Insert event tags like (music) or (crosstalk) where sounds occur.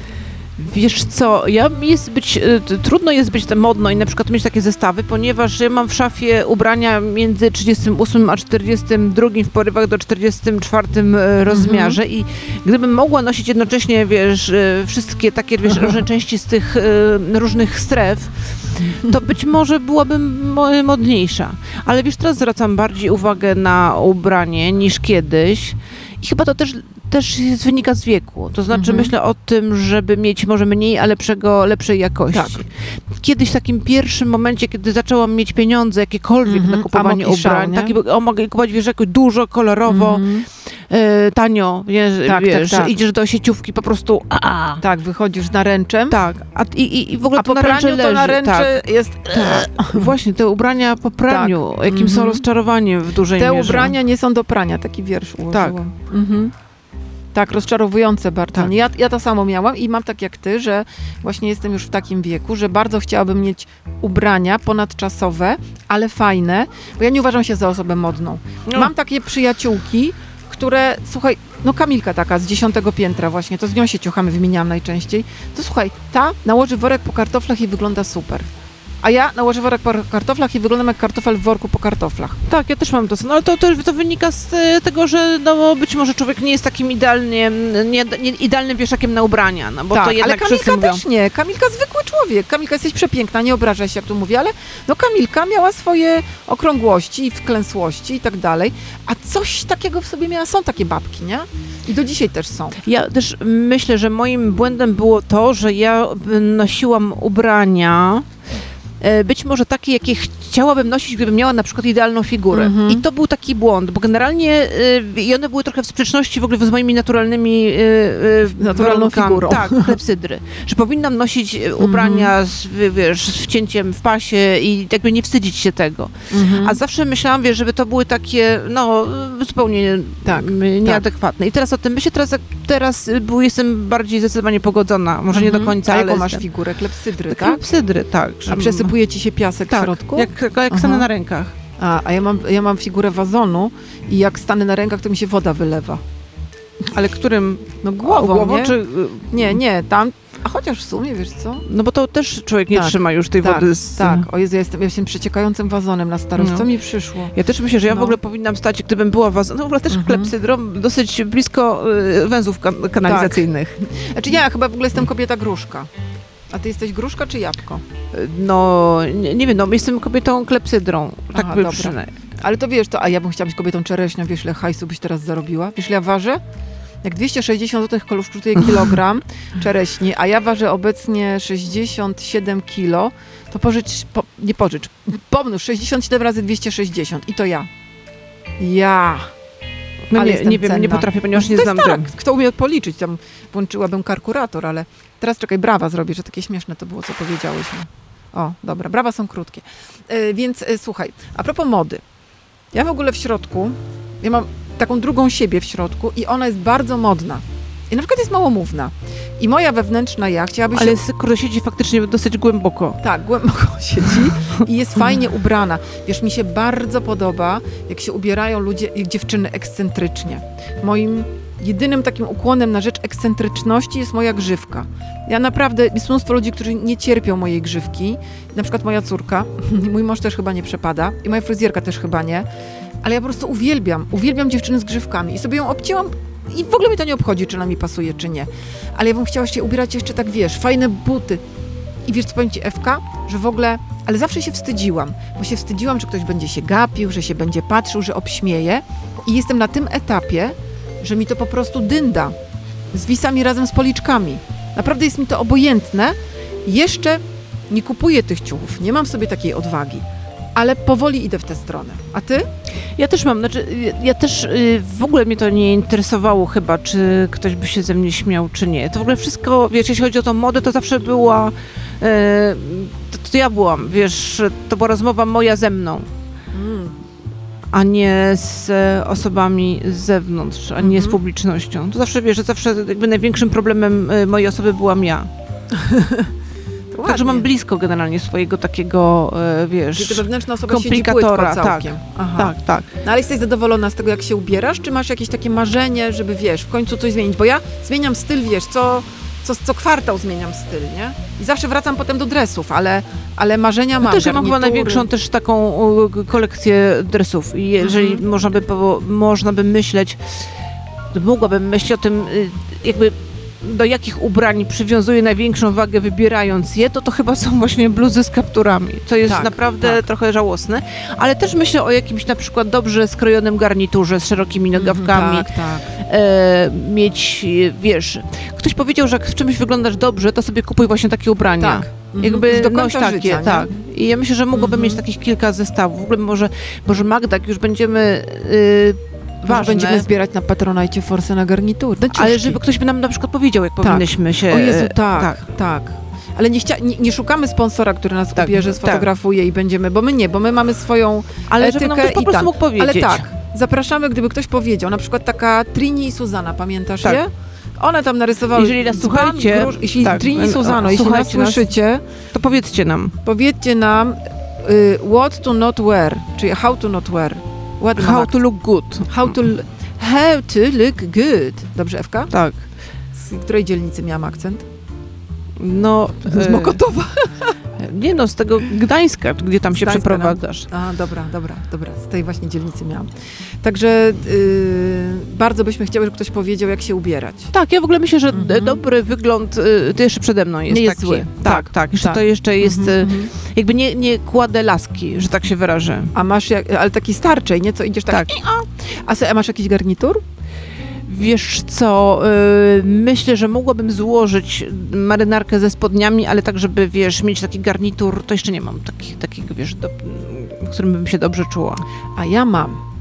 Wiesz co, ja jest być, y, trudno jest być modno i na przykład mieć takie zestawy, ponieważ ja mam w szafie ubrania między 38 a 42 w porywach do 44 e, rozmiarze i gdybym mogła nosić jednocześnie, wiesz, e, wszystkie takie, wiesz, (laughs) różne części z tych różnych stref, to być może byłabym mo- modniejsza. Ale wiesz, teraz zwracam bardziej uwagę na ubranie niż kiedyś i chyba to też też jest, wynika z wieku. To znaczy Mhm. myślę o tym, żeby mieć może mniej, ale lepszego, lepszej jakości. Tak. Kiedyś w takim pierwszym momencie, kiedy zaczęłam mieć pieniądze jakiekolwiek Mhm. na kupowanie Amok szał, ubrań, o, mogę kupować wiesz, jakoś dużo, kolorowo, Mhm. e, tanio, wiesz, Tak, wiesz tak, tak. idziesz do sieciówki po prostu, a, a. Tak, wychodzisz naręczem. Tak, a, i, i, i w ogóle A to po na praniu to leży. na ręczy Tak, jest... tak. Właśnie, te ubrania po praniu, jakim są Mhm. rozczarowaniem w dużej Te mierze. ubrania nie są do prania, taki wiersz ułożyłam. Tak. Mhm. Tak, rozczarowujące bardzo. Tak. Ja, ja to samo miałam i mam tak jak ty, że właśnie jestem już w takim wieku, że bardzo chciałabym mieć ubrania ponadczasowe, ale fajne, bo ja nie uważam się za osobę modną. No. Mam takie przyjaciółki, które, słuchaj, no Kamilka taka z dziesiątego piętra właśnie, to z nią się ciuchamy, wymieniałam najczęściej, to słuchaj, ta nałoży worek po kartoflach i wygląda super. A ja nałożę worek po kartoflach i wyglądam jak kartofel w worku po kartoflach. Tak, ja też mam to. No ale to, to, to wynika z e, tego, że no, być może człowiek nie jest takim idealnie, nie, nie, idealnym wieszakiem na ubrania, no bo tak, to jednak ale Kamilka mówią. też nie. Kamilka zwykły człowiek. Kamilka jesteś przepiękna, nie obrażaj się, jak tu mówię, ale no Kamilka miała swoje okrągłości i wklęsłości i tak dalej, a coś takiego w sobie miała. Są takie babki, nie? I do dzisiaj też są. Ja też myślę, że moim błędem było to, że ja nosiłam ubrania być może takie, jakie chciałabym nosić, gdybym miała na przykład idealną figurę. Mhm. I to był taki błąd, bo generalnie e, i one były trochę w sprzeczności w ogóle z moimi naturalnymi e, e, Naturalną figurą. Tak, klepsydry. Że powinnam nosić e, ubrania z, wi- wiesz, z wcięciem w pasie i jakby nie wstydzić się tego. Mhm. A zawsze myślałam, wiesz, żeby to były takie, no, zupełnie Tak, nieadekwatne. I teraz o tym myślę, teraz, teraz y, bo jestem bardziej zdecydowanie pogodzona. Może nie do Mhm. końca, A ale jaką masz figurę? Klepsydry, tak? Klepsydry, tak. A przesypuje ci się piasek tak, w środku? Jak, jak Aha. stanę na rękach. A, a ja mam, ja mam figurę wazonu i jak stanę na rękach, to mi się woda wylewa. Ale którym? No głową, głową nie? czy... y, Nie, nie, tam... A chociaż w sumie, wiesz co? No bo to też człowiek nie Tak, trzyma już tej tak, wody. Z... Tak, o Jezu, ja jestem, ja jestem przeciekającym wazonem na starość. No. Co mi przyszło? Ja też myślę, że ja w No. ogóle powinnam stać, gdybym była was, no w ogóle też Mhm. klepsydrą, dosyć blisko y, węzłów kan- kanalizacyjnych. Znaczy ja chyba w ogóle jestem kobieta gruszka. A ty jesteś gruszka czy jabłko? No, nie, nie wiem, no jestem kobietą klepsydrą. Tak Aha, przynajmniej. Ale to wiesz, to, a ja bym chciała być kobietą czereśnią, wiesz ile hajsu byś teraz zarobiła? Wiesz ile ja ważę? Jak 260 zł kosztuje kilogram czereśni, a ja ważę obecnie 67 kilo, to pożycz, po, nie pożycz, pomnóż 67 razy 260 i to ja. Ja. No Ale nie, nie wiem, nie cenna. potrafię, ponieważ nie to znam tak, kto umie policzyć, tam włączyłabym kalkulator, ale teraz czekaj, brawa zrobię, że takie śmieszne to było, co powiedziałyśmy. O, dobra, brawa są krótkie. E, więc e, słuchaj, a propos mody. Ja w ogóle w środku, ja mam taką drugą siebie w środku i ona jest bardzo modna. I na przykład jest małomówna. I moja wewnętrzna ja chciałaby się... Ale kurde, siedzi faktycznie dosyć głęboko. Tak, głęboko (laughs) siedzi i jest fajnie ubrana. Wiesz, mi się bardzo podoba, jak się ubierają ludzie, jak dziewczyny ekscentrycznie. Moim jedynym takim ukłonem na rzecz ekscentryczności jest moja grzywka. Ja naprawdę, jest mnóstwo ludzi, którzy nie cierpią mojej grzywki. Na przykład moja córka, (laughs) mój mąż też chyba nie przepada i moja fryzjerka też chyba nie. Ale ja po prostu uwielbiam, uwielbiam dziewczyny z grzywkami i sobie ją obcięłam i w ogóle mi to nie obchodzi, czy ona mi pasuje, czy nie. Ale ja bym chciała się ubierać jeszcze tak, wiesz, fajne buty, i wiesz, co powiem ci, Ewka, że w ogóle, ale zawsze się wstydziłam, bo się wstydziłam, że ktoś będzie się gapił, że się będzie patrzył, że obśmieje. I jestem na tym etapie, że mi to po prostu dynda. Zwisa mi razem z policzkami. Naprawdę jest mi to obojętne. Jeszcze nie kupuję tych ciuchów, nie mam w sobie takiej odwagi. Ale powoli idę w tę stronę. A ty? Ja też mam, znaczy, y, ja też y, w ogóle mnie to nie interesowało chyba, czy ktoś by się ze mnie śmiał, czy nie. To w ogóle wszystko, wiesz, jeśli chodzi o tą modę, to zawsze była, e, to, to ja byłam, wiesz, to była rozmowa moja ze mną, Mm. A nie z osobami z zewnątrz, a nie z Mhm. publicznością. To zawsze, wiesz, że zawsze jakby największym problemem e, mojej osoby byłam ja. (laughs) Także mam blisko generalnie swojego takiego, Czyli wiesz, wewnętrzna osoba komplikatora, całkiem. Aha. tak, tak. No ale jesteś zadowolona z tego, jak się ubierasz, czy masz jakieś takie marzenie, żeby, wiesz, w końcu coś zmienić? Bo ja zmieniam styl, wiesz, co, co, co kwartał zmieniam styl, nie? I zawsze wracam potem do dresów, ale, ale marzenia Ja mam. też ja mam chyba największą też taką kolekcję dresów i jeżeli Mhm. można, by, można by myśleć, to mogłabym myśleć o tym, y, jakby do jakich ubrań przywiązuję największą wagę wybierając je, to to chyba są właśnie bluzy z kapturami, co jest Tak, naprawdę tak. trochę żałosne, ale też myślę o jakimś na przykład dobrze skrojonym garniturze z szerokimi nogawkami, Mhm, Tak, tak. e, mieć, wiesz, ktoś powiedział, że jak w czymś wyglądasz dobrze, to sobie kupuj właśnie takie ubrania. tak. Mhm. Jakby Już do noś końca takie, życia, tak. I ja myślę, że mogłabym Mhm. mieć takich kilka zestawów. W ogóle może, może Magda, jak już będziemy yy, Może ważne, będziemy zbierać na Patronajcie forsę na garnitury. Na ale żeby ktoś by nam na przykład powiedział, jak powinnyśmy się... O Jezu, e, tak, tak. Ale nie, chcia- nie, nie szukamy sponsora, który nas Tak, ubierze, tak. sfotografuje i będziemy, bo my nie, bo my mamy swoją Ale żeby nam etykę ktoś po prostu tam. mógł powiedzieć. Ale tak, zapraszamy, gdyby ktoś powiedział, na przykład taka Trini i Suzana, pamiętasz Tak. je? One tam narysowały... Jeżeli nas dzban, słuchajcie, grusz- jeśli tak, Trini i Suzano, jeśli nas. słyszycie, To powiedzcie nam. powiedzcie nam y, what to not wear, czyli how to not wear. Ładny How to look good. how to, how to look good. Dobrze, Ewka? Tak. Z której dzielnicy miałam akcent? No... Z e, Mokotowa. (laughs) Nie no, z tego Gdańska, gdzie tam się Gdańska, no. przeprowadzasz. A, dobra, dobra, dobra. Z tej właśnie dzielnicy miałam. Także y, bardzo byśmy chciały, żeby ktoś powiedział, jak się ubierać. Tak, ja w ogóle myślę, że Mhm. dobry wygląd y, to jeszcze przede mną jest Nie jest taki. zły. Tak, Tak, tak. Tak. to jeszcze jest... Mhm, y, mhm. jakby nie, nie kładę laski, że tak się wyrażę. A masz, jak, ale taki starczej, nie? Co idziesz tak... Tak. A, a masz jakiś garnitur? Wiesz co, y, myślę, że mogłabym złożyć marynarkę ze spodniami, ale tak, żeby, wiesz, mieć taki garnitur, to jeszcze nie mam taki, takiego, wiesz, do, w którym bym się dobrze czuła. A ja mam.